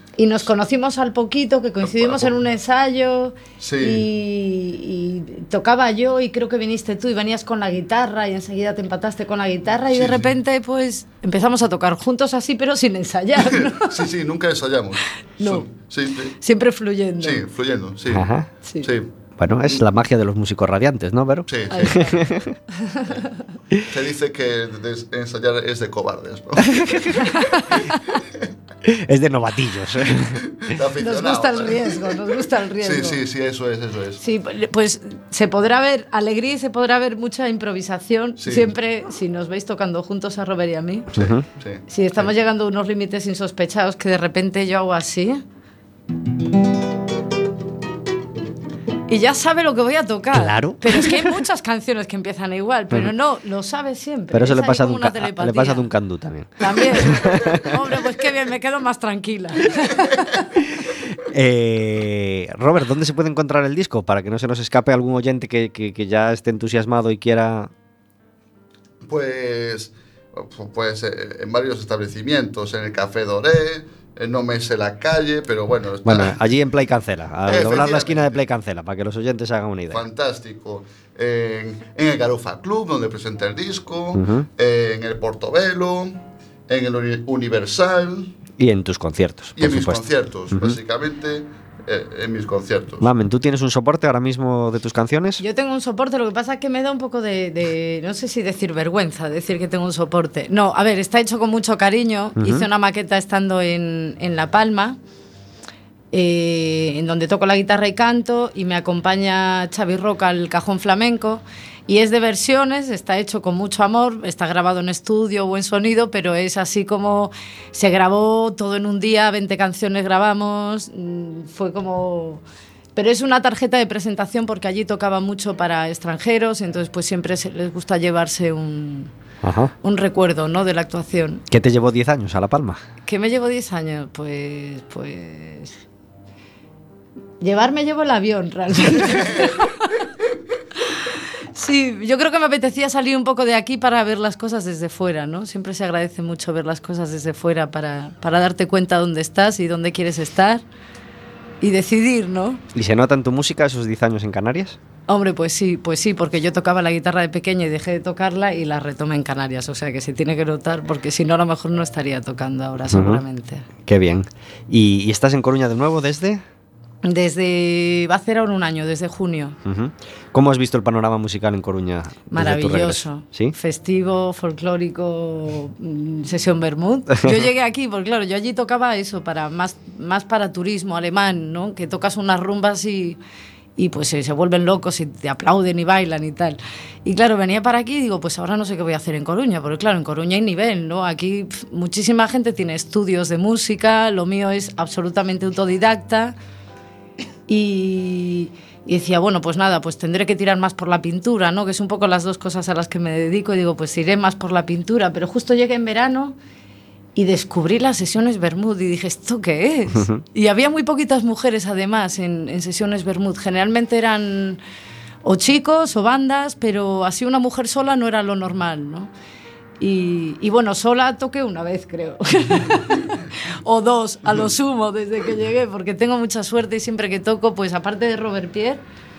Y nos conocimos al poquito, que coincidimos en un ensayo, Sí. y, y tocaba yo, y creo que viniste tú, y venías con la guitarra, y enseguida te empataste con la guitarra, y Sí, de sí. repente, pues, empezamos a tocar juntos así, pero sin ensayar, ¿no? sí, sí, nunca ensayamos. No. Sí, sí, Siempre fluyendo. sí, fluyendo, sí. Ajá. Sí. Bueno, es la magia de los músicos radiantes, ¿no, Vero? sí. Se dice que ensayar es de cobardes, ¿no? Es de novatillos. ¿eh? Nos gusta el ¿eh? riesgo, nos gusta el riesgo. Sí, sí, sí, eso es, eso es. Sí, pues se podrá ver alegría y se podrá ver mucha improvisación. Sí. Siempre, si nos veis tocando juntos a Robert y a mí, Sí, Ujú. sí. si estamos llegando a unos límites insospechados que de repente yo hago así. Y ya sabe lo que voy a tocar. Claro. Pero es que hay muchas canciones que empiezan igual, pero no, lo sabe siempre. Pero eso Es le pasa, a una le telepatía. pasa a Duncan Du también. También. Hombre, pues qué bien, me quedo más tranquila. Eh, Robert, ¿dónde se puede encontrar el disco? Para que no se nos escape algún oyente que, que- que ya esté entusiasmado y quiera... Pues, pues eh, en varios establecimientos, en el Café Doré, no me sé la calle, pero bueno, está Bueno, allí en Play Cancela, al doblar la esquina de Play Cancela, para que los oyentes se hagan una idea. fantástico. En, en el Garufa Club, donde presenta el disco, en el Portobelo, en el Uni- Universal. Y en tus conciertos, y por en mis conciertos, básicamente. eh, en mis conciertos. Mamen, ¿tú tienes un soporte ahora mismo de tus canciones? Yo tengo un soporte, lo que pasa es que me da un poco de, de- no sé si decir vergüenza, decir que tengo un soporte. No, a ver, está hecho con mucho cariño. Hice una maqueta estando en, en La Palma, eh, en donde toco la guitarra y canto, y me acompaña Xavi Roca al cajón flamenco. Y es de versiones, está hecho con mucho amor, está grabado en estudio o en sonido, pero es así como se grabó todo en un día, 20 canciones grabamos, mm, fue como... Pero es una tarjeta de presentación porque allí tocaba mucho para extranjeros, entonces pues siempre se- les gusta llevarse un, Ajá. un recuerdo ¿no? de la actuación. ¿Qué te llevó 10 años a La Palma? ¿Qué me llevo 10 años? Pues, pues... Llevarme llevo el avión, realmente. Sí, yo creo que me apetecía salir un poco de aquí para ver las cosas desde fuera, ¿no? Siempre se agradece mucho ver las cosas desde fuera para, para darte cuenta dónde estás y dónde quieres estar y decidir, ¿no? ¿Y se nota en tu música esos 10 años en Canarias? Hombre, pues sí, pues sí, porque yo tocaba la guitarra de pequeña y dejé de tocarla y la retomé en Canarias, o sea que se tiene que notar porque si no a lo mejor no estaría tocando ahora seguramente. Qué bien. ¿Y, y estás en Coruña de nuevo desde? Desde, va a ser ahora un año, desde junio. ¿Cómo has visto el panorama musical en Coruña? Maravilloso. ¿Sí? Festivo, folclórico, mm, sesión Bermud. Yo llegué aquí, porque claro, yo allí tocaba eso, para más, más para turismo alemán, ¿no? Que tocas unas rumbas y, y pues se, se vuelven locos y te aplauden y bailan y tal. Y claro, venía para aquí y digo, pues ahora no sé qué voy a hacer en Coruña, porque claro, en Coruña hay nivel, ¿no? Aquí pf, muchísima gente tiene estudios de música, lo mío es absolutamente autodidacta. Y, y decía, bueno, pues nada, pues tendré que tirar más por la pintura, ¿no? Que es un poco las dos cosas a las que me dedico. Y digo, pues iré más por la pintura. Pero justo llegué en verano y descubrí las sesiones Bermud y dije, ¿esto qué es? y había muy poquitas mujeres además en, en sesiones Bermud. Generalmente eran o chicos o bandas, pero así una mujer sola no era lo normal, ¿no? Y, y, bueno, sola toqué una vez, creo. o dos, a lo sumo, desde que llegué, porque tengo mucha suerte y siempre que toco, pues aparte de Robert Pierre,